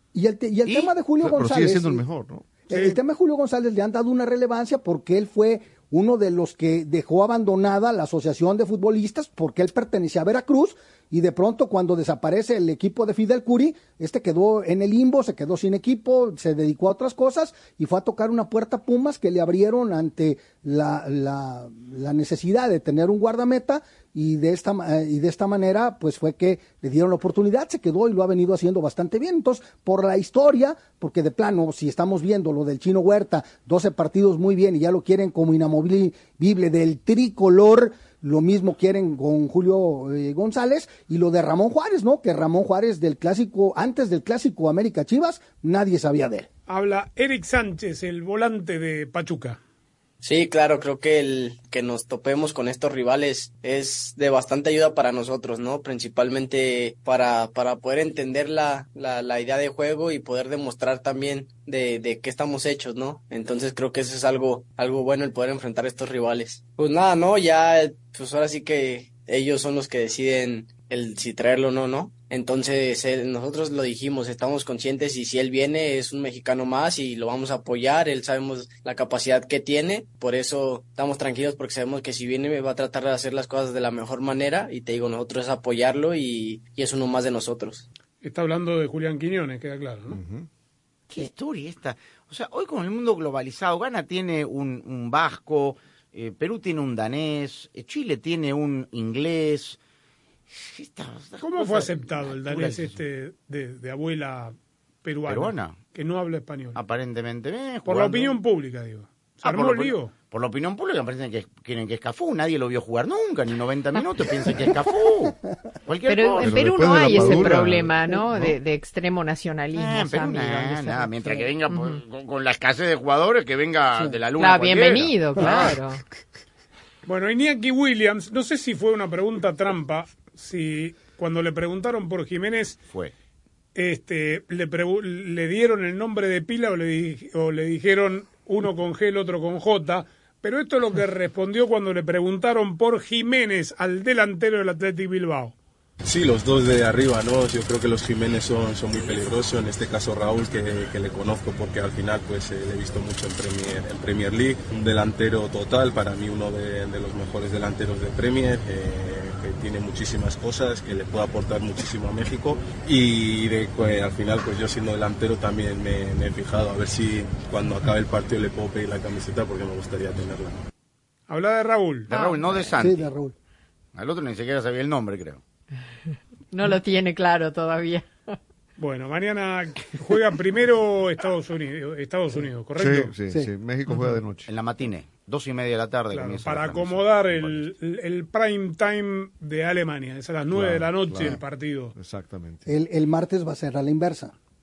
Y el, te- y el ¿Y? tema de Julio Pero sigue González. siendo el sí. mejor, ¿no? El, el tema de Julio González le han dado una relevancia porque él fue uno de los que dejó abandonada la asociación de futbolistas porque él pertenecía a Veracruz y de pronto cuando desaparece el equipo de Fidel Curi, este quedó en el limbo, se quedó sin equipo, se dedicó a otras cosas y fue a tocar una puerta a Pumas que le abrieron ante la, la- la necesidad de tener un guardameta y de esta ma- eh, y de esta manera pues fue que le dieron la oportunidad, se quedó y lo ha venido haciendo bastante bien. Entonces, por la historia, porque de plano, si estamos viendo lo del Chino Huerta, 12 partidos muy bien y ya lo quieren como inamovible del tricolor, lo mismo quieren con Julio eh, González y lo de Ramón Juárez, ¿no? Que Ramón Juárez del clásico, antes del clásico América Chivas, nadie sabía de él. Habla Eric Sánchez, el volante de Pachuca. Sí, claro, creo que el que nos topemos con estos rivales es de bastante ayuda para nosotros, ¿no? Principalmente para, para poder entender la, la, la idea de juego y poder demostrar también de, de qué estamos hechos, ¿no? Entonces creo que eso es algo, algo bueno el poder enfrentar a estos rivales. Pues nada, ¿no? Ya, pues ahora sí que ellos son los que deciden el si traerlo o no, ¿no? Entonces, él- nosotros lo dijimos, estamos conscientes y si él viene es un mexicano más y lo vamos a apoyar, él sabemos la capacidad que tiene, por eso estamos tranquilos porque sabemos que si viene va a tratar de hacer las cosas de la mejor manera y te digo, nosotros es apoyarlo y, y es uno más de nosotros. Está hablando de Julián Quiñones, queda claro, ¿no? Qué historia esta. O sea, hoy con el mundo globalizado, Ghana tiene un, un vasco, eh, Perú tiene un danés, eh, Chile tiene un inglés. Esta- estas ¿Cómo cosas fue aceptado el danés naturales. este de, de abuela peruana, Peruana. Que no habla español. Aparentemente, bien, por la jugando. opinión pública, digo. ¿Se Ah, armó por, el la opini- lío? por la opinión pública parece que es- quieren que es Cafú, nadie lo vio jugar nunca, ni 90 minutos, piensa que es Cafú. Cualquier Pero cosa. en Pero Perú después no de la hay ese madura, problema, ¿no? ¿no? De, de extremo Eh, nacionalismo. pero Sammy, nada, donde nada, se refiere. mientras que venga por- Ujú. con, con la escasez de jugadores, que venga de la luna. Claro, cualquiera. Ah, bienvenido, claro. Bueno, Iñaki Williams, no sé si fue una pregunta trampa, si cuando le preguntaron por Jiménez, Fue. este, le, pregu- le dieron el nombre de pila o le, di- o le dijeron uno con G, el otro con J. Pero esto es lo que respondió cuando le preguntaron por Jiménez al delantero del Athletic Bilbao. Sí, los dos de arriba, ¿no? Yo creo que los Jiménez son, son muy peligrosos, en este caso Raúl, que, que le conozco porque al final pues eh, le he visto mucho en Premier, en Premier League, un delantero total, para mí uno de, de los mejores delanteros de Premier, eh, que tiene muchísimas cosas, que le puede aportar muchísimo a México y de- pues, al final pues yo siendo delantero también me, me he fijado a ver si cuando acabe el partido le puedo pedir la camiseta porque me gustaría tenerla. Habla de Raúl. Ah. Ah, De Raúl, no de Santi. Sí, de Raúl. Al otro ni siquiera sabía el nombre, creo. No lo tiene claro todavía. Bueno, mañana juega primero Estados Unidos, Estados Unidos ¿correcto? Sí, sí, Sí. sí. México juega de noche. En la matine, dos y media de la tarde. Claro, comienza para la transmisión. acomodar el, el prime time de Alemania. Es a las 9 de la Claro, noche claro. el partido. Exactamente. El, el martes va a ser a la inversa.